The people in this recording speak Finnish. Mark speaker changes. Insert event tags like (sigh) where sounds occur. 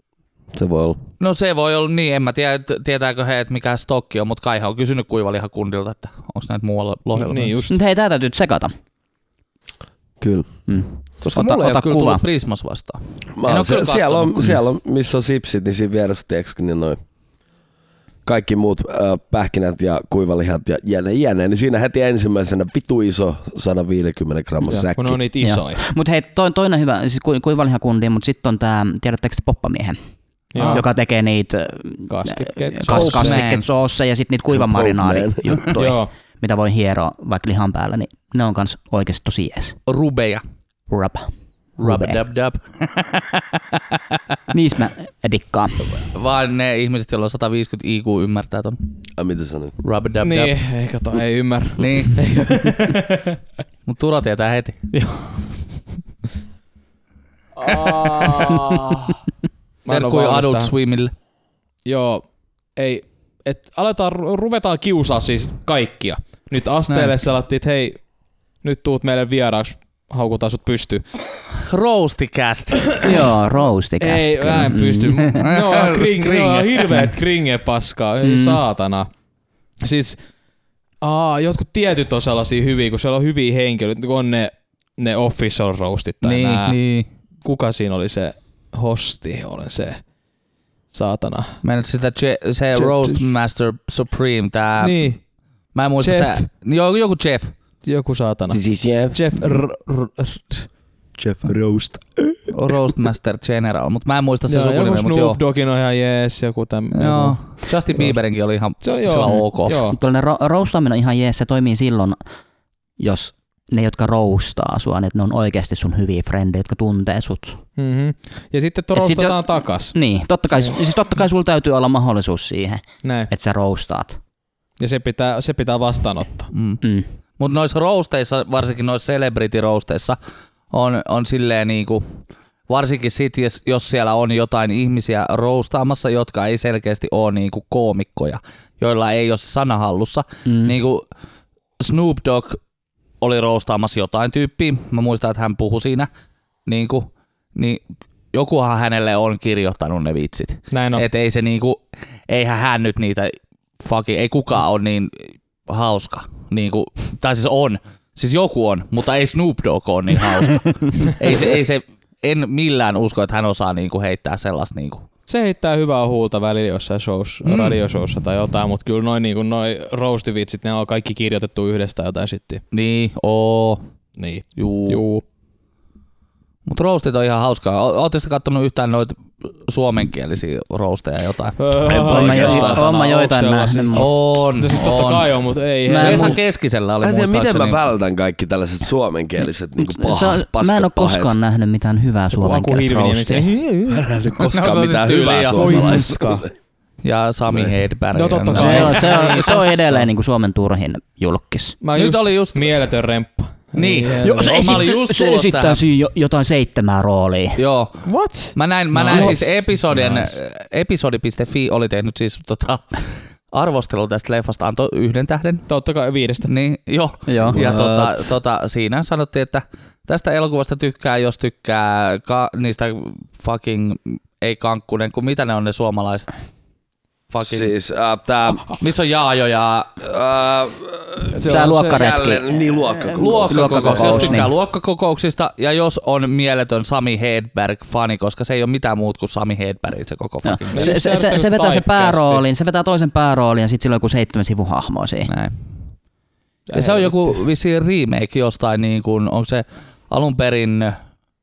Speaker 1: Se voi olla.
Speaker 2: No se voi olla niin, en mä tiedä, että tietääkö he, että mikä stokki on, mutta Kaiha on kysynyt kuivalihakundilta, että onko näitä muualla lohjalla.
Speaker 3: Niin just.
Speaker 4: Nyt hei, tää täytyy tsekata.
Speaker 1: Kyllä.
Speaker 4: Mm.
Speaker 2: Koska
Speaker 4: Ota-
Speaker 2: mulle ei
Speaker 4: ota
Speaker 2: ole kyllä
Speaker 4: kuva.
Speaker 2: tullut Prismas vastaan.
Speaker 1: Mä
Speaker 2: En oo
Speaker 1: oon siellä,
Speaker 2: kyllä
Speaker 1: siellä,
Speaker 2: kattonut.
Speaker 1: on, siellä on, missä on sipsit, niin siinä vieressä, tiedätkö, niin noin kaikki muut äh, pähkinät ja kuivalihat ja jäne, jäne, niin siinä heti ensimmäisenä vitu iso 150 gramma
Speaker 3: Ja,
Speaker 1: säkki.
Speaker 3: kun on niitä isoja.
Speaker 4: Mutta hei, toi, toinen hyvä, siis ku, kuivalihakundi, mutta sitten on tämä, tiedättekö te poppamiehen,
Speaker 3: Joo.
Speaker 4: joka tekee niitä ö,
Speaker 3: Kastikkeet.
Speaker 4: kas,
Speaker 2: Soap man.
Speaker 4: kastikkeet soossa ja sitten niitä
Speaker 3: Joo.
Speaker 4: kuivamarinaadijuttuja,
Speaker 3: Joo.
Speaker 4: mitä voi hieroa vaikka lihan päällä, niin ne on kans oikeasti tosi jees.
Speaker 2: Rubeja.
Speaker 4: Rub.
Speaker 2: Rub dub dub.
Speaker 4: Niistä mä dikkaan.
Speaker 2: Vaan ne ihmiset, joilla on 150 IQ ymmärtää ton.
Speaker 1: Ai, mitä sä nyt?
Speaker 2: Rub dub dub.
Speaker 3: Niin, ei kato, ei ymmärrä.
Speaker 2: Niin. Mut Tura tietää heti.
Speaker 3: Mä en oo
Speaker 2: Terkkuja
Speaker 3: valmis
Speaker 2: Adult
Speaker 3: tähän.
Speaker 2: Swimille.
Speaker 3: Joo, ei. Et aletaan, ru- ruvetaan kiusaa siis kaikkia. Nyt asteelle
Speaker 2: Näin.
Speaker 3: salattiin, että hei, nyt tuut meille vieraaksi, haukutaan sut pystyyn.
Speaker 2: Roasticast.
Speaker 4: Joo, roastikästä.
Speaker 3: Ei,
Speaker 4: kyllä.
Speaker 3: mä en pysty.
Speaker 2: (laughs)
Speaker 4: Mm.
Speaker 3: Ne on, kring, ne on
Speaker 2: Kringe.
Speaker 3: hirveet kringe paskaa, ei
Speaker 4: Mm.
Speaker 3: saatana. Siis, aa, jotkut tietyt on sellaisia hyviä, kun siellä on hyviä henkilöitä, kun on ne, ne official roastit tai
Speaker 2: niin,
Speaker 3: nää.
Speaker 2: niin.
Speaker 3: Kuka siinä oli se hosti, olen se saatana.
Speaker 2: Mä nyt sitä Je- se Roast Master Supreme, tää...
Speaker 3: niin,
Speaker 2: Mä en muista
Speaker 3: Jeff.
Speaker 2: se... Joo, joku Jeff.
Speaker 3: joku saatana.
Speaker 2: Siis-
Speaker 1: This is Jeff,
Speaker 3: Jeff r- r-
Speaker 1: Jeff Roast.
Speaker 2: Roastmaster General, mutta mä en muista sen
Speaker 3: Joo, joku
Speaker 2: sukunimen, mutta joo.
Speaker 3: Snoop Doggin on ihan jees, joku tämmöinen.
Speaker 2: Joo. Justin Bieberinkin oli ihan
Speaker 3: Se on joo.
Speaker 2: sillä ok.
Speaker 3: Joo.
Speaker 4: Tuollainen ro- roustaaminen on ihan jees, se toimii silloin, jos ne, jotka roustaa sua, niin että ne on oikeasti sun hyviä frendejä, jotka tuntee sut.
Speaker 3: Mm-hmm. Ja sitten
Speaker 4: sit
Speaker 3: roastataan takas.
Speaker 4: Niin, totta kai, siis totta kai sulla täytyy olla mahdollisuus siihen,
Speaker 3: Näin.
Speaker 4: että sä roustaat.
Speaker 3: Ja se pitää, se pitää vastaanottaa.
Speaker 2: Mm.
Speaker 4: Mm.
Speaker 2: Mutta noissa rousteissa, varsinkin noissa celebrity-rousteissa, on, on silleen niinku, varsinkin sit, jos, jos siellä on jotain ihmisiä roustaamassa, jotka ei selkeästi ole niinku koomikkoja, joilla ei ole se sana hallussa. Mm.
Speaker 3: Niin
Speaker 2: Niinku Snoop Dogg oli roustaamassa jotain tyyppiä, mä muistan, että hän puhui siinä, niinku, niin jokuhan hänelle on kirjoittanut ne vitsit.
Speaker 3: Näin
Speaker 2: No. Et ei se niinku, eihän hän nyt niitä, fucking, ei kukaan ole niin hauska. Niinku, tai siis on, siis joku on, mutta ei Snoop Dogg ole niin hauska. (laughs) ei, se, ei se, en millään usko, että hän osaa niinku heittää sellaista niinku.
Speaker 3: Se heittää hyvää huulta välillä jossain shows, mm. radioshowssa tai jotain, mutta kyllä noin niinku, noi roastivitsit, ne on kaikki kirjoitettu yhdestä jotain sitten.
Speaker 2: Niin, oo,
Speaker 3: Niin.
Speaker 2: niin, juu.
Speaker 3: Juu.
Speaker 2: mutta roastit on ihan hauskaa. O- Ootteko kattonut yhtään noita suomenkielisiä roosteja jotain?
Speaker 4: Oon mä, jo,
Speaker 1: saatana,
Speaker 4: oon mä joitain nähnyt. mut-
Speaker 2: On,
Speaker 3: No siis totta
Speaker 2: on.
Speaker 3: kai on, mutta ei.
Speaker 4: Mä
Speaker 3: hei.
Speaker 4: en
Speaker 2: Vesa
Speaker 4: muista.
Speaker 2: Keskisellä oli
Speaker 1: Mä en tiedä, miten mä
Speaker 2: muistaakseni.
Speaker 1: vältän kaikki tällaiset suomenkieliset niin
Speaker 4: Se on-
Speaker 1: pahas,
Speaker 4: mä en ole
Speaker 1: paskat
Speaker 4: koskaan
Speaker 1: pahet.
Speaker 4: nähnyt mitään hyvää
Speaker 3: Joku Aku
Speaker 4: suomenkielistä
Speaker 3: Hirviniemi, se-
Speaker 4: roastia.
Speaker 1: Mä en nähnyt koskaan
Speaker 2: se on siis
Speaker 1: mitään
Speaker 2: tyyli
Speaker 1: hyvää
Speaker 2: ja-
Speaker 1: suomalaista.
Speaker 3: Oi,
Speaker 2: Ja Sami Hedberg.
Speaker 3: No totta kai.
Speaker 4: Se on, se on, se on edelleen niin kuin Suomen turhin julkis.
Speaker 3: Mä
Speaker 2: Nyt
Speaker 3: just,
Speaker 2: oli just-
Speaker 3: mieletön remppa.
Speaker 2: Niin.
Speaker 4: Joo, se,
Speaker 2: Mä olin
Speaker 4: esittä,
Speaker 2: just
Speaker 4: se
Speaker 2: tulossa
Speaker 4: esittää
Speaker 2: tähän.
Speaker 4: siinä jo- jotain seitsemää roolia.
Speaker 2: Joo.
Speaker 3: What?
Speaker 2: Mä näin, mä
Speaker 4: Nice.
Speaker 2: näin siis episodien, episodi.fi oli tehnyt siis tota, arvostelu tästä leffasta, antoi yhden tähden.
Speaker 3: Totta kai viidestä.
Speaker 2: Niin, joo.
Speaker 4: Joo.
Speaker 2: Ja
Speaker 1: What?
Speaker 2: tota, tota, siinä sanottiin, että tästä elokuvasta tykkää, jos tykkää ka- niistä fucking, ei kankkunen, kun mitä ne on ne suomalaiset? Fucking,
Speaker 1: Siis äh, tää,
Speaker 2: missä on Jaajo ja
Speaker 1: äh,
Speaker 3: Se
Speaker 4: Tää
Speaker 3: on se-
Speaker 4: luokkaretki.
Speaker 1: jälleen, niin luokkakokous.
Speaker 2: luokkakokous, jos
Speaker 4: Luokkakokous,
Speaker 2: tykkää
Speaker 4: niin.
Speaker 2: luokkakokouksista ja jos on mieletön Sami Hedberg-fani, koska se ei ole mitään muut kuin Sami Hedberg se koko
Speaker 4: Joo.
Speaker 2: fucking.
Speaker 4: Se, se, se, se vetää se pääroolin, se vetää toisen pääroolin ja sitten sillä on joku seitsemän sivuhahmoa siinä.
Speaker 2: Näin. Ja se on joku vissiin remake jostain, niin kuin, onko se alun perin